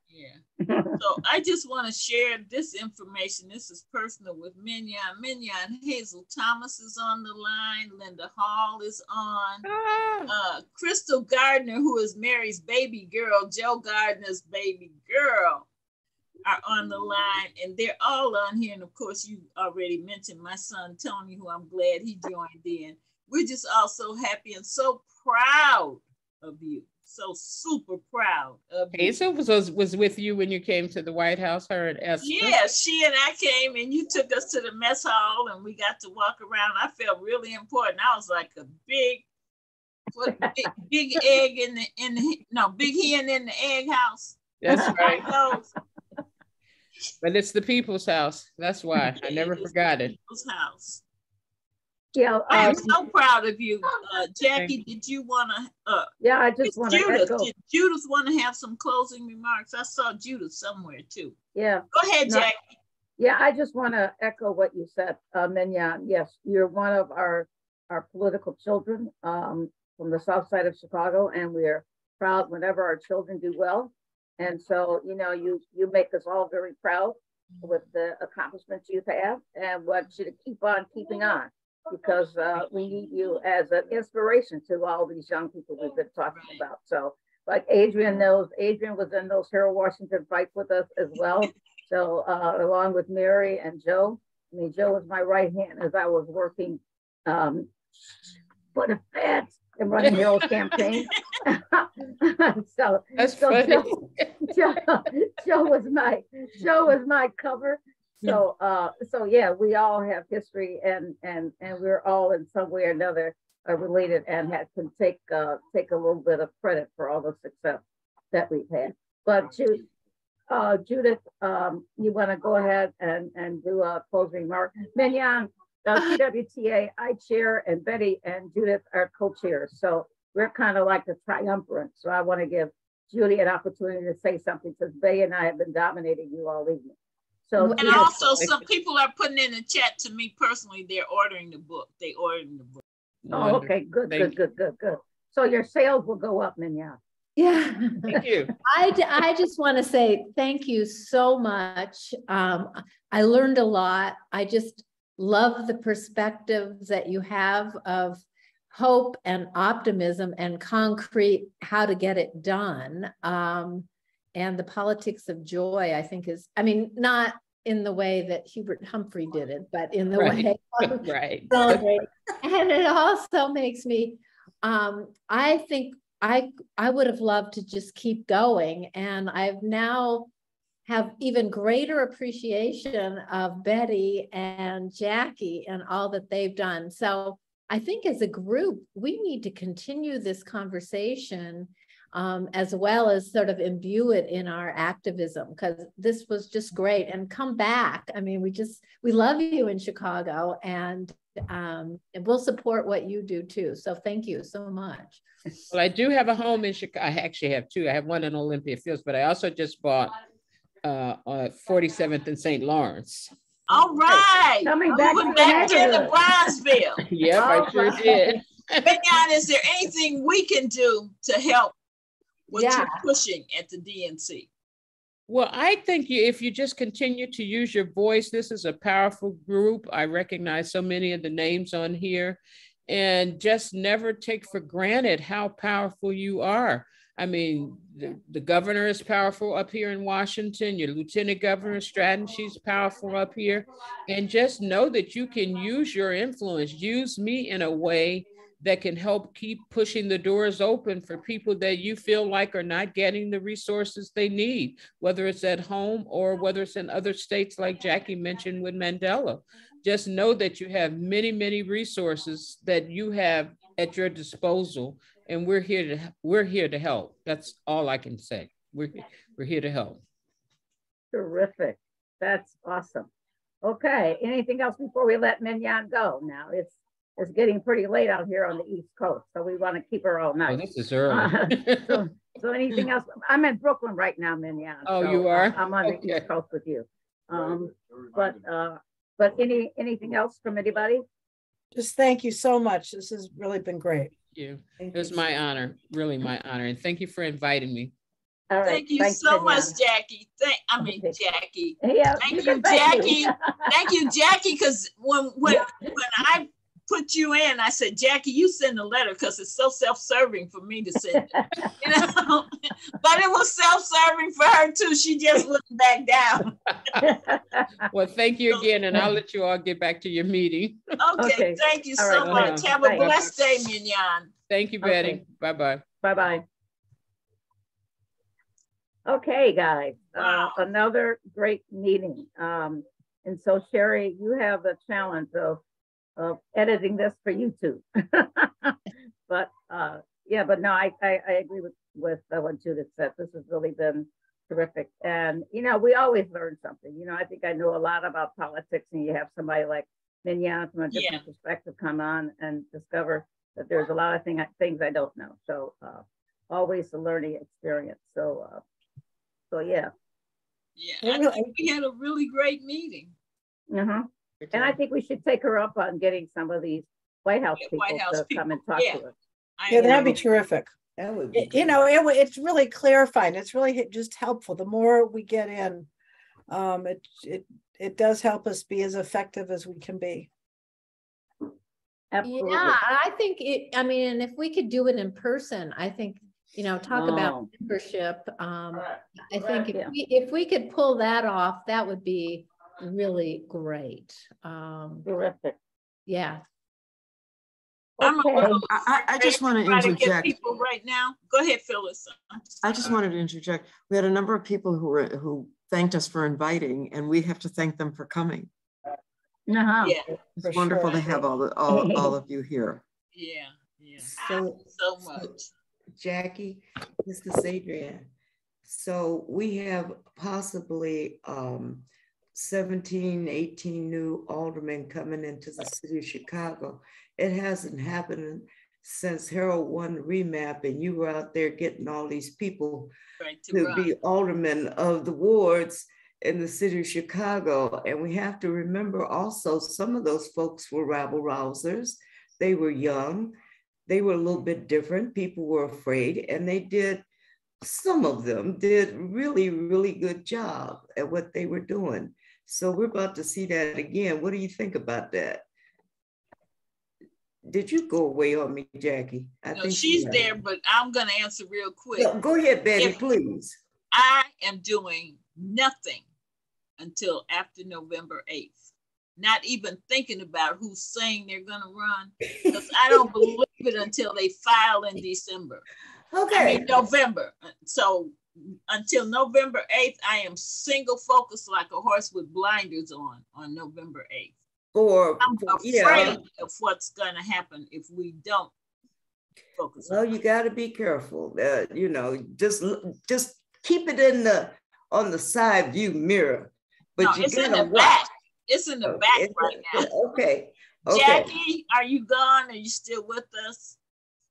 Yeah. so I just want to share this information. This is personal with Minyon. Minyon Hazel Thomas is on the line. Linda Hall is on. Ah. Uh, Crystal Gardner, who is Mary's baby girl, Joe Gardner's baby girl, are on the line, and they're all on here. And of course, you already mentioned my son Tony, who I'm glad he joined in. We're just all so happy and so proud of you so super proud of Hazel was, was was with you when you came to the White House, her and Esther. Yeah, she and I came and you took us to the mess hall and we got to walk around. I felt really important. I was like a big big, big egg in the in the no big hen in the egg house. That's right. but it's the people's house. That's why I never forgot it. People's house. Yeah, I am um, so proud of you, uh, Jackie. Did you want to? Uh, yeah, I just want to Judith. Did Judith want to have some closing remarks? I saw Judith somewhere too. Yeah. Go ahead, no, Jackie. Yeah, I just want to echo what you said, uh, Minyon. Yes, you're one of our our political children um, from the South Side of Chicago, and we're proud whenever our children do well. And so, you know, you you make us all very proud with the accomplishments you have, and want you to keep on keeping on because uh, we need you as an inspiration to all these young people we've been talking about. So, like Adrian knows, Adrian was in those Harold Washington fights with us as well. So, uh, along with Mary and Joe, I mean, Joe was my right hand as I was working um, for the feds and running Harold's campaign. so, That's so funny. Joe, Joe, Joe was my Joe was my cover so uh so yeah we all have history and and and we're all in some way or another uh, related and had to take uh take a little bit of credit for all the success that we've had. But Judith, uh Judith um you want to go ahead and and do a closing remark? Minyon uh, CWTA I chair and Betty and Judith are co-chairs. So we're kind of like the triumvirate. So I want to give Judy an opportunity to say something because Bay and I have been dominating you all evening so and yes. also some people are putting in the chat to me personally, they're ordering the book. They ordering the book. Oh, okay, good, good, good, good, good. So your sales will go up, Minyon. Yeah. Thank you. I, I just want to say thank you so much. Um, I learned a lot. I just love the perspectives that you have of hope and optimism and concrete how to get it done. Um, and the politics of joy, I think is, I mean, not in the way that Hubert Humphrey did it, but in the right. way of right. and it also makes me, um, I think I I would have loved to just keep going, and I've now have even greater appreciation of Betty and Jackie and all that they've done. So I think as a group, we need to continue this conversation um, as well as sort of imbue it in our activism because this was just great and come back. I mean, we just, we love you in Chicago and, um, and we'll support what you do too. So thank you so much. Well, I do have a home in Chicago. I actually have two. I have one in Olympia Fields, but I also just bought uh, uh 47th and St. Lawrence. All right. Coming back, Moving back to the Bronzeville. yep, I sure did. Minyon, is there anything we can do to help what yeah. you're pushing at the DNC? Well, I think you, if you just continue to use your voice, this is a powerful group. I recognize so many of the names on here, and just never take for granted how powerful you are. I mean, the, the governor is powerful up here in Washington. Your lieutenant governor Stratton, she's powerful up here. And just know that you can use your influence. Use me in a way that can help keep pushing the doors open for people that you feel like are not getting the resources they need, whether it's at home or whether it's in other states, like Jackie mentioned with Mandela. Just know that you have many, many resources that you have at your disposal, and we're here to we're here to help. That's all I can say. We're we're here to help. Terrific. That's awesome. Okay. Anything else before we let Minyon go? Now it's it's getting pretty late out here on the East Coast, so we want to keep her all night. Oh, this is early. uh, so, So anything else? I'm in Brooklyn right now, Minyon. Oh, so you are? I'm on the East Coast with you. Um, but, uh, but any, anything else from anybody? Just thank you so much. This has really been great. you. It was my honor, really my honor. And thank you for inviting me. All right. Thank you thanks, so Minyon. much, Jackie. Thank, I mean, Jackie. Yeah. Thank you, can thank me. Jackie. Thank you, Jackie, because when, when, when I put you in, I said, Jackie, you send a letter because it's so self-serving for me to send it. You know? But it was self-serving for her too. She just wouldn't back down. Well, thank you again, and I'll let you all get back to your meeting. Okay, Okay. thank you All so right. much. Have a Thanks. blessed day, Minyon. Thank you, Okay. Betty. Bye-bye. Bye-bye. Okay, guys, uh, another great meeting. Um, and so Sherry, you have the challenge of, of editing this for YouTube. But, uh, yeah, but no, I, I, I agree with, with uh, what Judith said. This has really been terrific. And, you know, we always learn something. You know, I think I know a lot about politics and you have somebody like Minyon from a different perspective come on and discover that there's a lot of thing, I things I don't know. So, uh, always a learning experience. So, uh, so yeah. Yeah, Yeah, I think we had a really great meeting. Uh-huh. And I think we should take her up on getting some of these White House Yeah, people White House to come and talk yeah. to us. Yeah, that'd be terrific. That would be. It- You know, it, it's really clarifying. It's really just helpful. The more we get in, um, it, it, it does help us be as effective as we can be. Absolutely. Yeah, I think it, I mean, and if we could do it in person, I think, you know, talk about Oh. membership. Um, I think Right, if yeah. we, if we could pull that off, that would be really great. Um, Terrific. yeah. I'm a Okay. little I, I I just want to trying to get interject. people right now. Go ahead, Phyllis. I'm just wanted to interject. We had a number of people who were, who thanked us for inviting and we have to thank them for coming. Uh-huh. Yeah, It's wonderful sure. to have all, the all, all of you here. yeah, yeah. So So much. Jackie, this is Adrian. So we have possibly um 17, 18 new aldermen coming into the city of Chicago. It hasn't happened since Harold won the remap and you were out there getting all these people Right to to run. be aldermen of the wards in the city of Chicago. And we have to remember also, some of those folks were rabble rousers. They were young. They were a little bit different. People were afraid and they did, some of them did really, really good job at what they were doing. So we're about to see that again. What do you think about that? Did you go away on me, Jackie? I No, think she's there, but I'm gonna answer real quick. No, Go ahead, Betty, If- please. I am doing nothing until after November 8th. Not even thinking about who's saying they're gonna run, because I don't believe it until they file in December. I Okay. mean, November. So until November 8th, I am single focused like a horse with blinders on, on November 8th. Or I'm yeah, afraid of what's gonna happen if we don't focus. well, you gotta be careful, uh, you know, just, just keep it in the, on the side view mirror. No, But you it's in the watch. back. It's in the back it's- right now. Okay, okay. Jackie, are you gone? Are you still with us?